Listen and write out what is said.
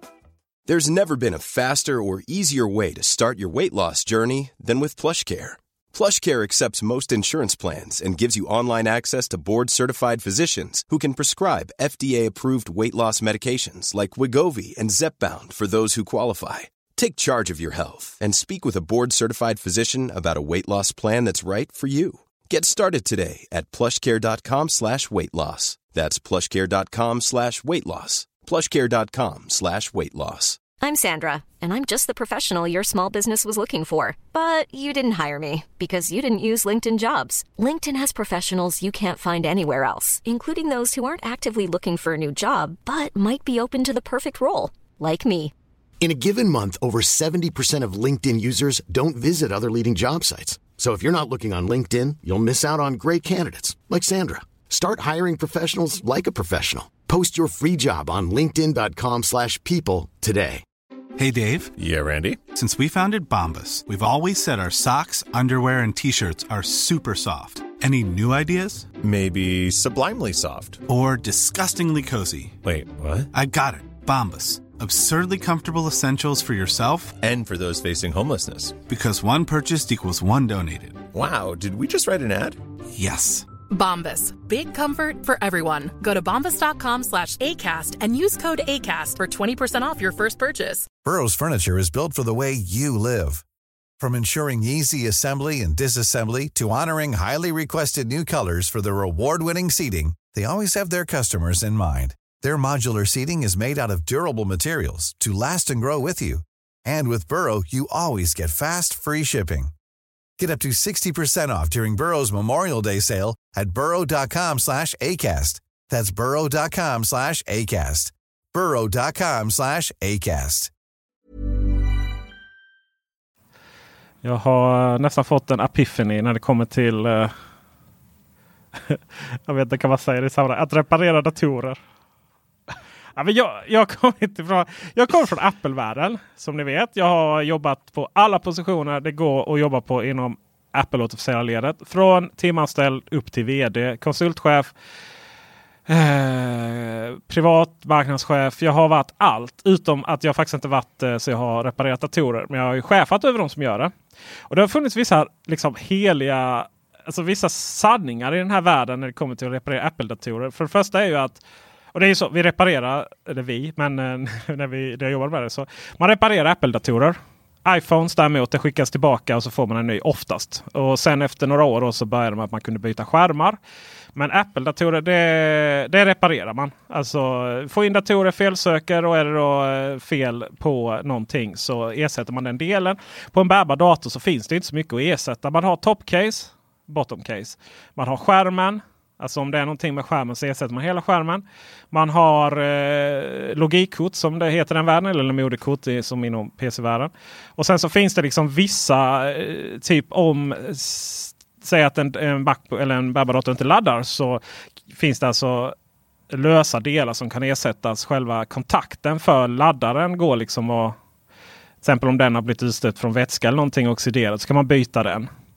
There's never been a faster or easier way to start your weight loss journey than with PlushCare. PlushCare accepts most insurance plans and gives you online access to board-certified physicians who can prescribe FDA-approved weight loss medications like Wigovi and Zepbound for those who qualify. Take charge of your health and speak with a board-certified physician about a weight loss plan that's right for you. Get started today at plushcare.com slash weight loss. That's plushcare.com slash weight loss. plushcare.com slash weight loss. I'm Sandra, and I'm just the professional your small business was looking for. But you didn't hire me because you didn't use LinkedIn jobs. LinkedIn has professionals you can't find anywhere else, including those who aren't actively looking for a new job but might be open to the perfect role, like me. In a given month, over 70% of LinkedIn users don't visit other leading job sites. So if you're not looking on LinkedIn, you'll miss out on great candidates like Sandra. Start hiring professionals like a professional. Post your free job on linkedin.com/people slash people today. Hey Dave, Yeah, Randy. since we founded Bombus, we've always said our socks, underwear and t-shirts are super soft. Any new ideas? Maybe sublimely soft. Or disgustingly cozy? Wait, what? I got it. Bombas. Absurdly comfortable essentials for yourself and for those facing homelessness. Because one purchased equals one donated. Wow, did we just write an ad? Yes. Bombas. Big comfort for everyone. Go to bombas.com slash ACAST and use code ACAST for 20% off your first purchase. Burrow's furniture is built for the way you live. From ensuring easy assembly and disassembly to honoring highly requested new colors for their award-winning seating, they always have their customers in mind. Their modular seating is made out of durable materials to last and grow with you. And with Burrow, you always get fast, free shipping. Get up to 60% off during Burrow's Memorial Day sale at burrow.com slash ACAST. That's burrow.com slash ACAST. burrow.com slash ACAST. Jag har eh, nästan fått en epiphany när det kommer till uh, jag vet inte kan man säga det i sammanhanget. Att reparera datorer. Ja, men jag, jag kommer inte från, jag kommer från Apple-världen som ni vet. Jag har jobbat på alla positioner det går att jobba på inom Apple ledet. Från timanställd upp till vd, konsultchef, eh, privat marknadschef. Jag har varit allt utom att jag faktiskt inte varit eh, så jag har reparerat datorer. Men jag har ju chefat över de som gör det. Och det har funnits vissa liksom heliga Alltså vissa sanningar i den här världen när det kommer till att reparera Apple-datorer. För det första är ju att och det är så, vi reparerar, eller vi, men eh, när, vi, när jag jobbar med det. Så man reparerar Apple-datorer. iPhones däremot, det skickas tillbaka och så får man en ny oftast. Och sen efter några år så började man att man kunde byta skärmar. Men Apple-datorer det, det, reparerar man. Alltså få in datorer felsöker och är det då eh, fel på någonting så ersätter man den delen. På en bärbar dator så finns det inte så mycket att ersätta. Man har top case, bottom case. Man har skärmen, Alltså om det är någonting med skärmen så ersätter man hela skärmen. Man har eh, logikkort som det heter i den världen. Eller moderkort som inom PC-världen. Och sen så finns det liksom vissa, eh, typ om Säg att en, en, back, eller en bärbar inte laddar så finns det alltså lösa delar som kan ersättas. Själva kontakten för laddaren går liksom att till exempel om den har blivit utstött från vätska eller någonting oxiderat så kan man byta den.